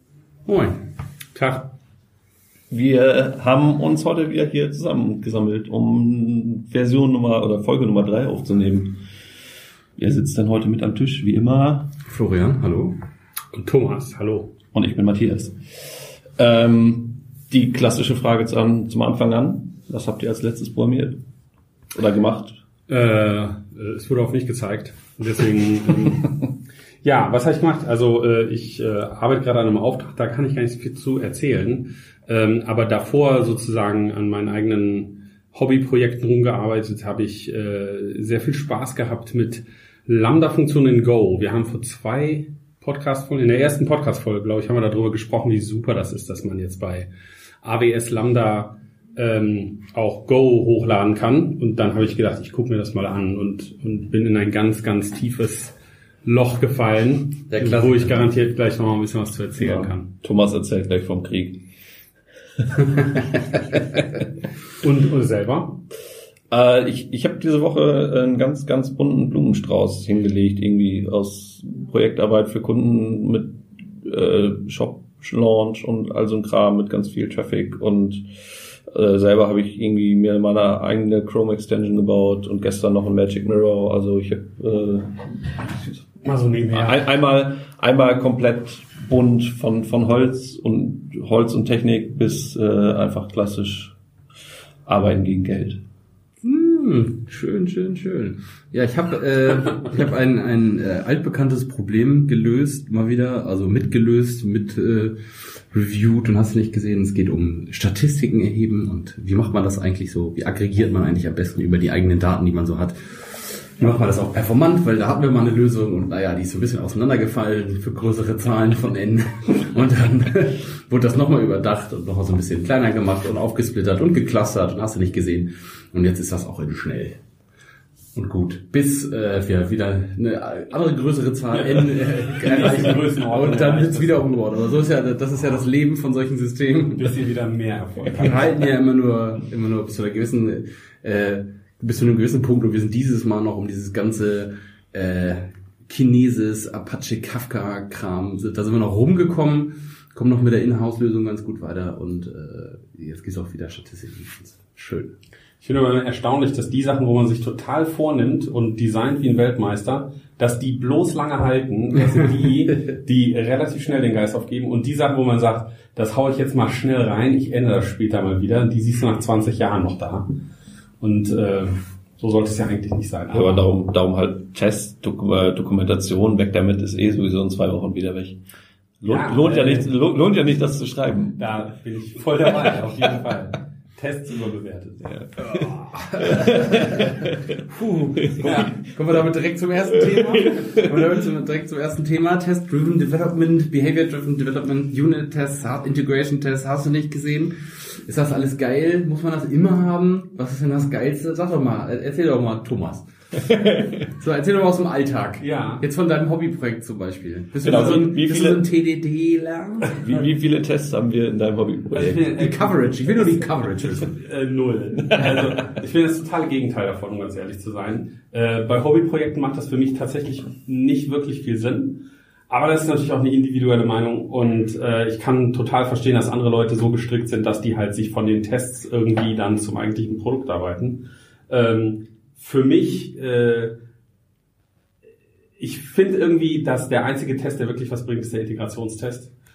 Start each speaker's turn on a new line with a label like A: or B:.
A: Moin. Tag.
B: Wir haben uns heute wieder hier zusammengesammelt, um Version Nummer oder Folge Nummer drei aufzunehmen. Wer sitzt denn heute mit am Tisch? Wie immer.
A: Florian, hallo. Und Thomas, hallo.
B: Und ich bin Matthias. Ähm, die klassische Frage zum, zum Anfang an. Was habt ihr als letztes programmiert? Oder gemacht?
A: Äh, es wurde auf mich gezeigt. Deswegen, ähm, ja, was habe ich gemacht? Also äh, ich äh, arbeite gerade an einem Auftrag, da kann ich gar nicht so viel zu erzählen. Ähm, aber davor sozusagen an meinen eigenen Hobbyprojekten rumgearbeitet, habe ich äh, sehr viel Spaß gehabt mit Lambda-Funktionen in Go. Wir haben vor zwei Podcast-Folgen, in der ersten Podcast-Folge, glaube ich, haben wir darüber gesprochen, wie super das ist, dass man jetzt bei AWS Lambda ähm, auch Go hochladen kann. Und dann habe ich gedacht, ich gucke mir das mal an und, und bin in ein ganz, ganz tiefes Loch gefallen, wo ich garantiert gleich noch mal ein bisschen was zu erzählen ja. kann.
B: Thomas erzählt gleich vom Krieg.
A: und, und selber?
B: Äh, ich ich habe diese Woche einen ganz, ganz bunten Blumenstrauß hingelegt, irgendwie aus Projektarbeit für Kunden mit äh, Shop-Launch und all so ein Kram mit ganz viel Traffic und äh, selber habe ich irgendwie mir meine eigene Chrome Extension gebaut und gestern noch ein Magic Mirror. Also ich habe äh, Mal so ein, einmal einmal komplett bunt von von Holz und Holz und Technik bis äh, einfach klassisch Arbeiten gegen Geld.
C: Hm, schön, schön, schön. Ja, ich habe äh, ich habe ein ein äh, altbekanntes Problem gelöst, mal wieder, also mitgelöst, mit äh, reviewed und hast du nicht gesehen. Es geht um Statistiken erheben und wie macht man das eigentlich so? Wie aggregiert man eigentlich am besten über die eigenen Daten, die man so hat? Macht man das auch performant? Weil da hatten wir mal eine Lösung und naja, die ist so ein bisschen auseinandergefallen für größere Zahlen von N. Und dann wurde das nochmal überdacht und nochmal so ein bisschen kleiner gemacht und aufgesplittert und geclustert und hast du nicht gesehen. Und jetzt ist das auch in schnell und gut, bis äh, wir wieder eine andere größere Zahl n äh, erreichen und dann wird's wieder umgebaut. Aber so ist ja das ist ja das Leben von solchen Systemen.
A: Bis sie wieder mehr Erfolg
C: haben. Die halten ja immer nur immer nur bis zu einer gewissen äh, bis zu einem gewissen Punkt und wir sind dieses Mal noch um dieses ganze äh, Kinesis, Apache, Kafka Kram, da sind wir noch rumgekommen, kommen noch mit der Inhouse-Lösung ganz gut weiter und äh, jetzt geht's auch wieder Statistiken. Schön.
A: Ich finde immer erstaunlich, dass die Sachen, wo man sich total vornimmt und designt wie ein Weltmeister, dass die bloß lange halten, das sind die, die relativ schnell den Geist aufgeben und die Sachen, wo man sagt, das hau ich jetzt mal schnell rein, ich ändere das später mal wieder, die siehst du nach 20 Jahren noch da. Und äh, so sollte es ja eigentlich nicht sein.
B: Aber, aber darum, darum halt Test, äh, Dokumentation, weg damit ist eh sowieso in zwei Wochen wieder weg. Lohnt ja, lohnt, äh, ja nicht, lohnt ja nicht, das zu schreiben.
A: Da bin ich voll dabei, auf jeden Fall. Tests überbewertet. Ja.
C: Puh. Ja. Kommen wir damit direkt zum ersten Thema? Kommen wir damit direkt zum ersten Thema? Test-Driven Development, Behavior-Driven Development, Unit-Tests, Hard-Integration-Tests, hast du nicht gesehen? Ist das alles geil? Muss man das immer haben? Was ist denn das Geilste? Sag doch mal, erzähl doch mal, Thomas. so, erzähl doch mal aus dem Alltag.
A: Ja.
C: Jetzt von deinem Hobbyprojekt zum Beispiel.
B: Bist genau, du so
C: ein,
B: wie viele,
C: so ein TDDler?
B: Wie, wie viele Tests haben wir in deinem Hobbyprojekt?
C: Die Coverage. Ich will nur die Coverage wissen.
A: Äh, null. Also, ich finde das totale Gegenteil davon, um ganz ehrlich zu sein. Äh, bei Hobbyprojekten macht das für mich tatsächlich nicht wirklich viel Sinn. Aber das ist natürlich auch eine individuelle Meinung und äh, ich kann total verstehen, dass andere Leute so gestrickt sind, dass die halt sich von den Tests irgendwie dann zum eigentlichen Produkt arbeiten. Ähm, für mich, äh, ich finde irgendwie, dass der einzige Test, der wirklich was bringt, ist der Integrationstest.